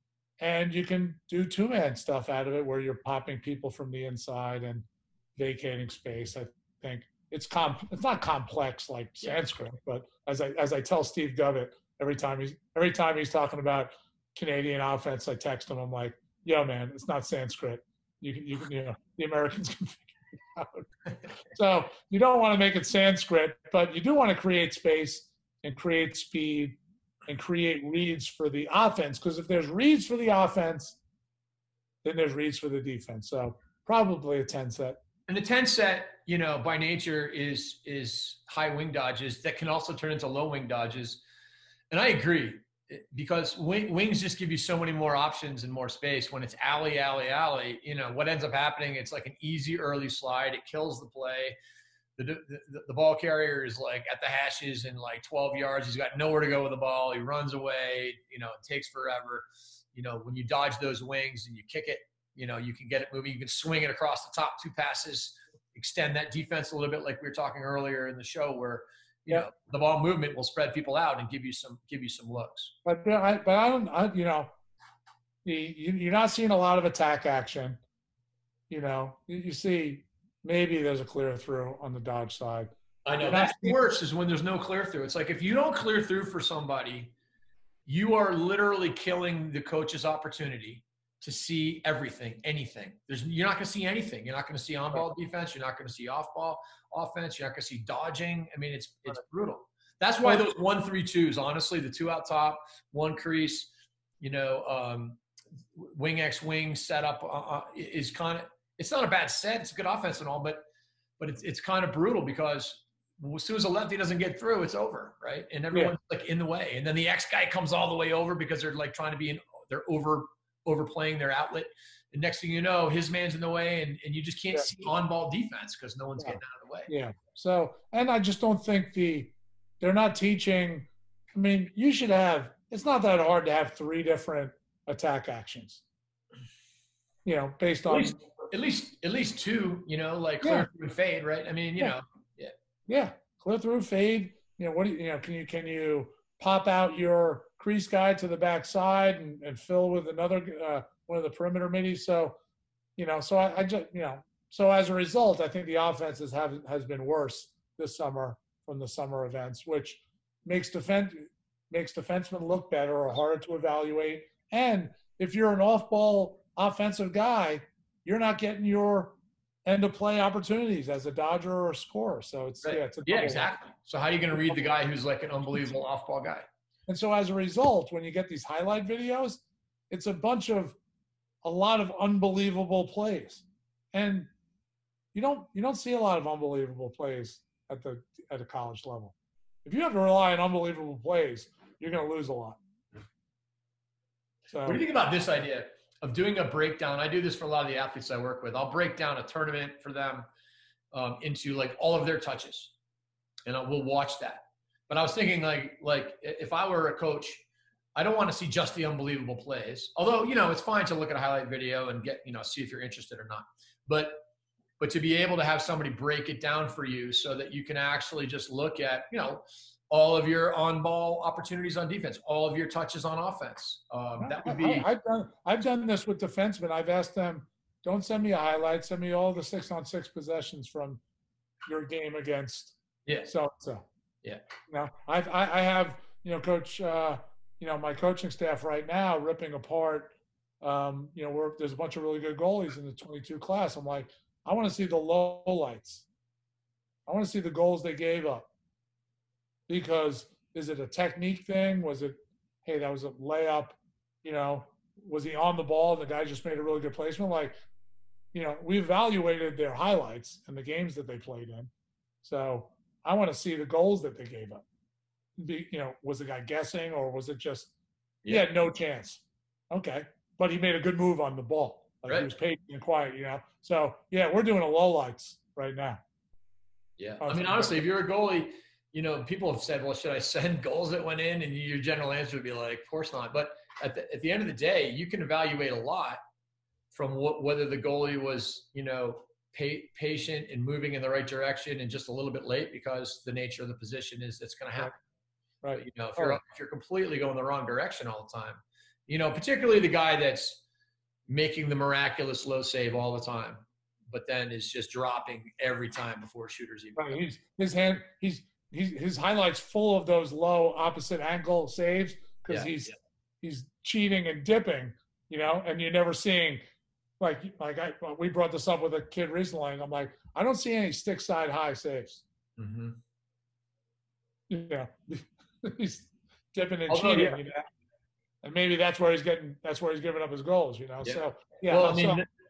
and you can do two man stuff out of it where you're popping people from the inside and vacating space. I think it's comp it's not complex like Sanskrit, but as I as I tell Steve Govett every time he's every time he's talking about Canadian offense, I text him. I'm like, "Yo, man, it's not Sanskrit. You can you can you know the Americans can figure it out. so you don't want to make it Sanskrit, but you do want to create space and create speed and create reads for the offense. Because if there's reads for the offense, then there's reads for the defense. So probably a 10 set. And the 10 set, you know, by nature is is high wing dodges that can also turn into low wing dodges. And I agree because wings just give you so many more options and more space. When it's alley, alley, alley, you know what ends up happening. It's like an easy early slide. It kills the play. The, the, the ball carrier is like at the hashes in like 12 yards. He's got nowhere to go with the ball. He runs away. You know, it takes forever. You know, when you dodge those wings and you kick it, you know, you can get it moving. You can swing it across the top two passes, extend that defense a little bit, like we were talking earlier in the show, where you know, the ball movement will spread people out and give you some give you some looks. But I, but I don't, I, you know, you, are not seeing a lot of attack action. You know, you, see maybe there's a clear through on the Dodge side. I know that's worse is when there's no clear through. It's like if you don't clear through for somebody, you are literally killing the coach's opportunity to see everything, anything. There's you're not going to see anything. You're not going to see on ball defense. You're not going to see off ball offense. You're not going to see dodging. I mean, it's it's brutal. That's why those one three twos, honestly, the two out top, one crease, you know, um, wing X wing setup uh, uh, is kind of. It's not a bad set. It's a good offense and all, but but it's it's kind of brutal because as soon as a lefty doesn't get through, it's over, right? And everyone's yeah. like in the way, and then the X guy comes all the way over because they're like trying to be in. They're over overplaying their outlet. And next thing you know, his man's in the way, and, and you just can't yeah. see on ball defense because no one's yeah. getting out of the way. Yeah. So, and I just don't think the they're not teaching. I mean, you should have. It's not that hard to have three different attack actions. You know, based on at least at least, two. You know, like clear yeah. through fade, right? I mean, you yeah. know, yeah, yeah, clear through fade. You know, what do you, you know? Can you can you pop out your crease guy to the backside and, and fill with another uh, one of the perimeter middies. So, you know, so I, I, just you know, so as a result, I think the offense has have, has been worse this summer from the summer events, which makes defense makes defensemen look better or harder to evaluate. And if you're an off-ball offensive guy, you're not getting your end of play opportunities as a dodger or a scorer. So it's right. yeah, it's yeah, exactly. So how are you going to read the guy who's like an unbelievable off-ball guy? And so as a result, when you get these highlight videos, it's a bunch of a lot of unbelievable plays. And you don't you don't see a lot of unbelievable plays at the at a college level. If you have to rely on unbelievable plays, you're going to lose a lot. So, what do you think about this idea of doing a breakdown? I do this for a lot of the athletes I work with. I'll break down a tournament for them um, into like all of their touches, and I, we'll watch that. But I was thinking like like if I were a coach, I don't want to see just the unbelievable plays. Although you know it's fine to look at a highlight video and get you know see if you're interested or not. But but to be able to have somebody break it down for you so that you can actually just look at you know all of your on ball opportunities on defense, all of your touches on offense. Um, that would be. I, have done I've done this with defensemen. I've asked them, don't send me a highlight. Send me all the six on six possessions from your game against yeah. so so. Yeah. Now I I have you know coach uh, you know my coaching staff right now ripping apart. Um, you know, we're, there's a bunch of really good goalies in the 22 class. I'm like, I want to see the low lights. I want to see the goals they gave up. Because is it a technique thing? Was it, hey, that was a layup? You know, was he on the ball and the guy just made a really good placement? Like, you know, we evaluated their highlights and the games that they played in. So I want to see the goals that they gave up. Be, you know, was the guy guessing or was it just he had no chance? Okay, but he made a good move on the ball. Like Right. he was patient and quiet, you know. So yeah, we're doing a low lights right now. Yeah. I mean, honestly, if you're a goalie, you know, people have said, well, should I send goals that went in? And your general answer would be like, of course not. But at the, at the end of the day, you can evaluate a lot from what, whether the goalie was, you know, pa- patient and moving in the right direction and just a little bit late because the nature of the position is it's going to happen. Right. But, you know, if you're, if you're completely going the wrong direction all the time, you know, particularly the guy that's making the miraculous low save all the time, but then is just dropping every time before shooters even. Right. He's his hand. He's he's his highlights full of those low opposite ankle saves because Yeah, he's yeah. he's cheating and dipping, you know, and you're never seeing like like I we brought this up with a kid recently, and I'm like, I don't see any stick side high saves. Mm-hmm. You know, he's dipping and Although, cheating, yeah. you know. And maybe that's where he's getting that's where he's giving up his goals, you know. Yeah. So yeah, well, I mean, so-